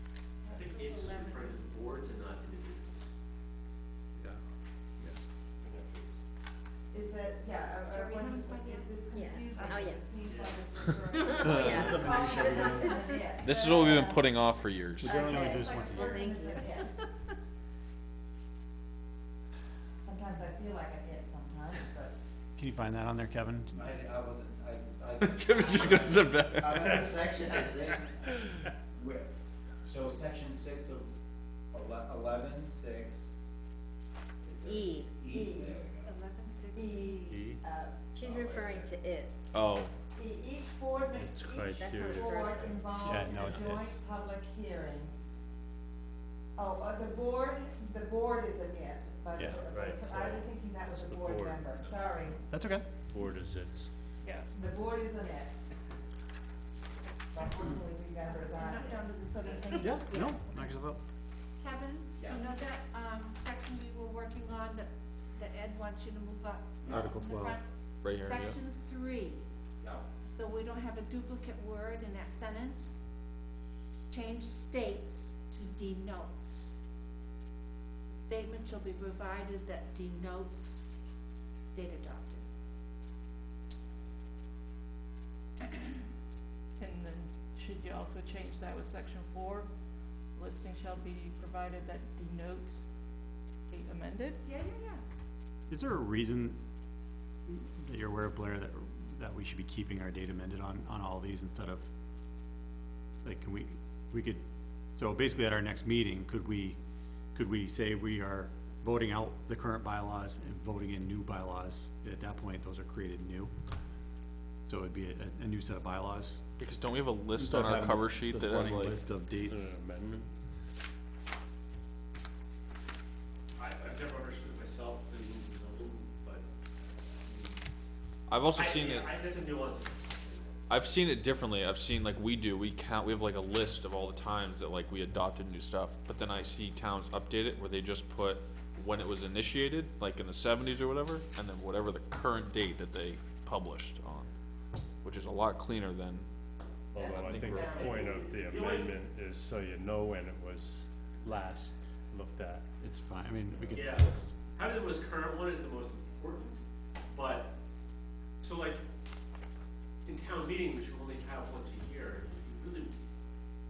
Oh, niche every year. This is what we've been putting off for years. We generally only do this once a year. Thank you. Sometimes I feel like I did sometimes, but. Can you find that on there, Kevin? I, I wasn't, I, I. Kevin's just gonna sit back. I read a section of it, where, so section six of ele- eleven, six. is it? E. E, there we go. Eleven E, uh, She's referring to its. Oh, e- each board, ma- It's each criteria. board Yeah, involved in no, a it's- joint it's- public hearing. Oh, uh, the board, the board is an it, but Yeah. Right, I so was thinking that was it's a the board board. member, sorry. That's okay. Board is its. Yeah. The board is an it. But hopefully we members aren't. Yeah, no, knock yourself out. Kevin, you know that, um, section we were working on that, that Ed wants you to move up? Article in the 12. front? right here. yeah. Section three, Yeah. so we don't have a duplicate word in that sentence. Change states to denotes. Statement shall be provided that denotes date adopted. And then should you also change that with section four? Listing shall be provided that denotes the amended? Yeah, yeah, yeah. Is there a reason that you're aware of Blair that, that we should be keeping our date amended on, on all these instead of? Like, can we, we could, so basically at our next meeting, could we, could we say we are voting out the current bylaws and voting in new bylaws? And At that point, those are created new. So it'd be a, a new set of bylaws. Because don't we have a list Instead on of our having cover this- sheet this that has running like, List of dates. amendment? I, I've never understood myself the zoning, but. I I've also mean, I- seen it, I, that's a nuance. I've seen it differently. I've seen like we do, we count, we have like a list of all the times that like we adopted new stuff. But then I see towns update it where they just put when it was initiated, like in the seventies or whatever, and then whatever the current date that they published on, which is a lot cleaner than, Although I think the point of the amendment is so you know when it was last looked at. It's fine, I mean, we could. Yeah, having the most current one is the most important, but, so like, in town meeting, which you only have once a year, you really,